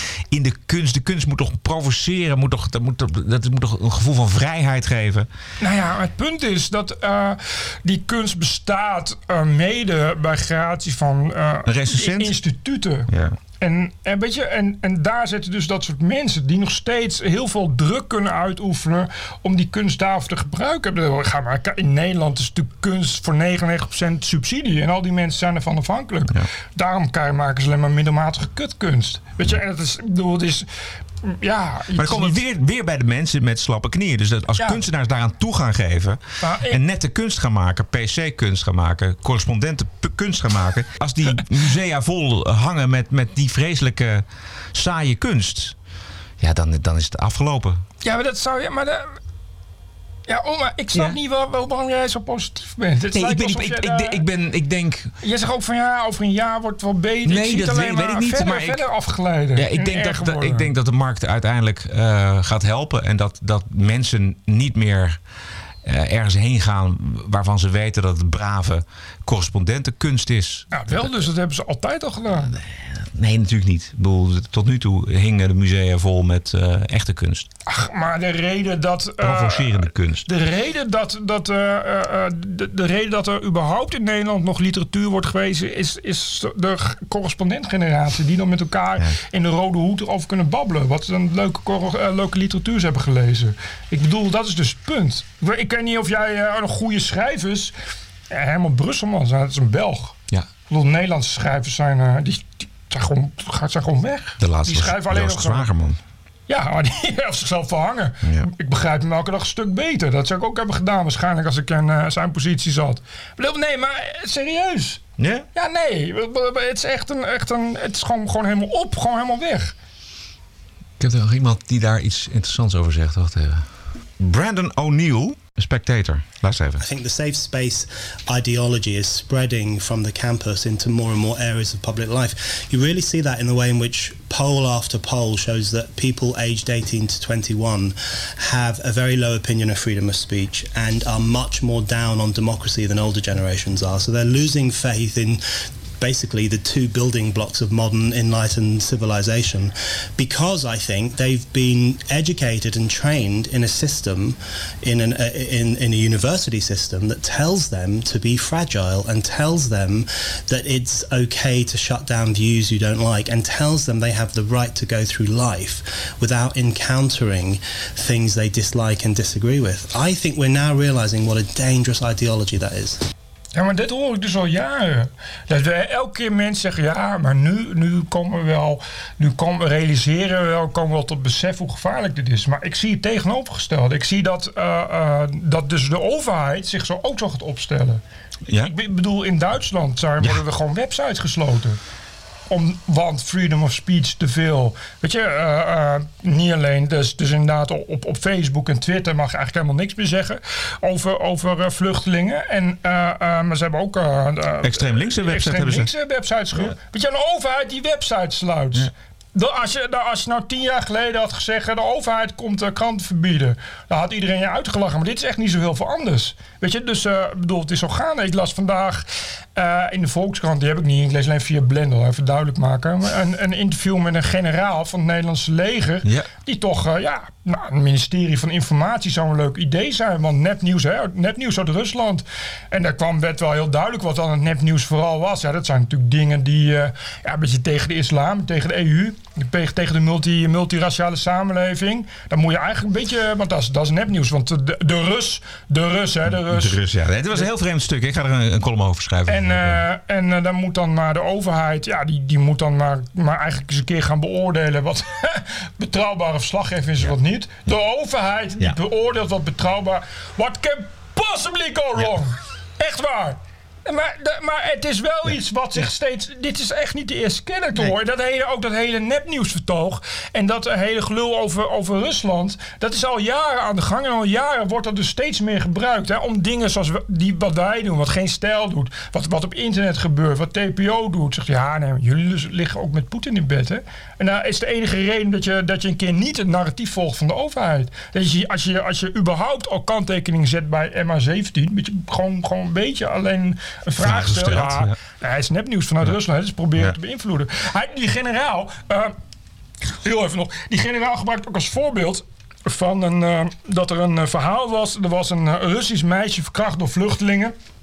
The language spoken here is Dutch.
in de kunst. De kunst moet toch provoceren, moet toch, dat, moet, toch- dat moet toch een gevoel van vrijheid geven. Nou ja, het punt is dat eh, die kunst bestaat eh, mede bij gratie van instituten. Ja. En, en, weet je, en, en daar zitten dus dat soort mensen die nog steeds heel veel druk kunnen uitoefenen om die kunst daarvoor te gebruiken. Ga maar, in Nederland is natuurlijk kunst voor 99% subsidie en al die mensen zijn ervan afhankelijk. Daarom kan je maken ze alleen maar middelmatige kutkunst. Weet je, en het is, ik bedoel, het is, ja... Maar dan komen we weer, weer bij de mensen met slappe knieën. Dus dat als Ja. kunstenaars daaraan toe gaan geven. Maar en nette kunst gaan maken, PC-kunst gaan maken, correspondenten kunst gaan maken. Als die musea vol hangen met, met die vreselijke saaie kunst. Ja, dan, dan is het afgelopen. Ja, maar dat zou je. Maar de, ja, oma, ik snap Ja. niet wel, wel waarom jij zo positief bent. Het Nee, ik, ben, ik, ik, ik, daar- ik, ben, ik denk. Jij zegt ook van ja, over een jaar wordt het wel beter. Nee, ik dat weet- ik niet, Verder, maar ik- verder afgeleiden. Ja, ik en denk, dat, ik denk dat de markt uiteindelijk eh, gaat helpen. En dat, dat mensen niet meer eh, ergens heen gaan waarvan ze weten dat het brave correspondentenkunst is. Nou, wel, dus dat hebben ze altijd al gedaan. Nee, natuurlijk niet. Ik bedoel, tot nu toe hingen de musea vol met eh, echte kunst. Ach, maar de reden dat. Provocerende kunst. De reden dat, dat, de, de reden dat er überhaupt in Nederland nog literatuur wordt gewezen, is, is de correspondentgeneratie. Die dan met elkaar in de rode hoed erover kunnen babbelen. Wat ze een leuke, leuke literatuur ze hebben gelezen. Ik bedoel, dat is dus het punt. Ik, weet- ik weet niet of jij eh, een goede schrijvers. Uh, Herman Brusselman, dat is een Belg. Ja. Ik bedoel, Nederlandse schrijvers zijn, eh, die, die zijn, gewoon, zijn gewoon weg. De laatste die schrijven alleen nog Zwagerman. ja, maar die heeft zichzelf verhangen. Ja. Ik begrijp hem elke dag een stuk beter. Dat zou ik ook hebben gedaan waarschijnlijk als ik in eh, zijn positie zat. Nee, maar eh, serieus. Ja? Ja, nee. Het is echt een... Echt een het is gewoon, gewoon helemaal op. Gewoon helemaal weg. Ik heb er nog iemand die daar iets interessants over zegt. Wacht even. Brandon O'Neill, a Spectator. Luister even. I think the safe space ideology is spreading from the campus into more and more areas of public life. You really see that in the way in which poll after poll shows that people aged 18 to 21 have a very low opinion of freedom of speech and are much more down on democracy than older generations are. So they're losing faith in basically the two building blocks of modern enlightened civilization because I think they've been educated and trained in a system in an uh, in in a university system that tells them to be fragile and tells them that it's okay to shut down views you don't like and tells them they have the right to go through life without encountering things they dislike and disagree with. I think we're now realizing what a dangerous ideology that is. Ja, maar dit hoor ik dus al jaren. Dat we elke keer mensen zeggen, ja, maar nu, nu komen we wel, nu komen, realiseren we wel, komen we wel tot besef hoe gevaarlijk dit is. Maar ik zie het tegenovergestelde. Ik zie dat, eh, eh, dat dus de overheid zich zo ook zo gaat opstellen. Ja? Ik be- bedoel, in Duitsland zijn, worden er gewoon websites gesloten. Om, want freedom of speech te veel. Weet je, eh, eh, niet alleen. Dus, dus inderdaad, op, op Facebook en Twitter mag je eigenlijk helemaal niks meer zeggen over, over eh, vluchtelingen. En, maar ze hebben ook. Extreem linkse website extreem hebben ze. linkse websites. ge- Weet je, een overheid die websites sluit. Als je, nou, als je nou tien jaar geleden had gezegd... de overheid komt kranten verbieden... dan had iedereen je uitgelachen. Maar dit is echt niet zoveel voor anders. Weet je, dus ik bedoel, het is zo gaande. Ik las vandaag eh, in de Volkskrant... die heb ik niet, ik lees alleen via Blender, even duidelijk maken... een, een interview met een generaal van het Nederlandse leger... Ja. die toch, eh, ja, nou, het ministerie van Informatie zou een leuk idee zijn. Want nepnieuws, hè, nepnieuws uit Rusland. En daar kwam, werd wel heel duidelijk wat dan het nepnieuws vooral was. Ja, dat zijn natuurlijk dingen die eh, ja, een beetje tegen de islam, tegen de EU, tegen de multi, multiraciale samenleving. Dan moet je eigenlijk een beetje, want dat is, dat is nepnieuws. Want de, de Rus, de Rus, hè, de Rus. De Rus, ja. Het was een heel vreemd stuk. Ik ga er een, een column over schrijven. En, uh, en uh, dan moet dan maar de overheid, ja, die, die moet dan maar, maar eigenlijk eens een keer gaan beoordelen wat betrouwbare verslaggeving is en wat niet. De overheid die beoordeelt wat betrouwbaar. What can possibly go wrong? Echt waar. Maar, de, maar het is wel iets wat zich steeds. Dit is echt niet de eerste keer te horen. Dat hele, ook dat hele nepnieuwsvertoog. En dat hele gelul over, over Rusland. Dat is al jaren aan de gang. En al jaren wordt dat dus steeds meer gebruikt. Hè, om dingen zoals we, die, wat wij doen. Wat geen stijl doet. Wat, wat op internet gebeurt. Wat TPO doet. Zegt ja, nee, jullie dus liggen ook met Poetin in bed. Hè? En daar is de enige reden dat je, dat je een keer niet het narratief volgt van de overheid. Dat je, als, je, als je überhaupt al kanttekening zet bij MH17. Beetje, gewoon, gewoon een beetje alleen een vraag stellen. Ja. Hij is nepnieuws vanuit Rusland, dus proberen te beïnvloeden. Hij, die generaal, uh, heel even nog, die generaal gebruikt ook als voorbeeld van een, uh, dat er een uh, verhaal was. Er was een Russisch meisje verkracht door vluchtelingen.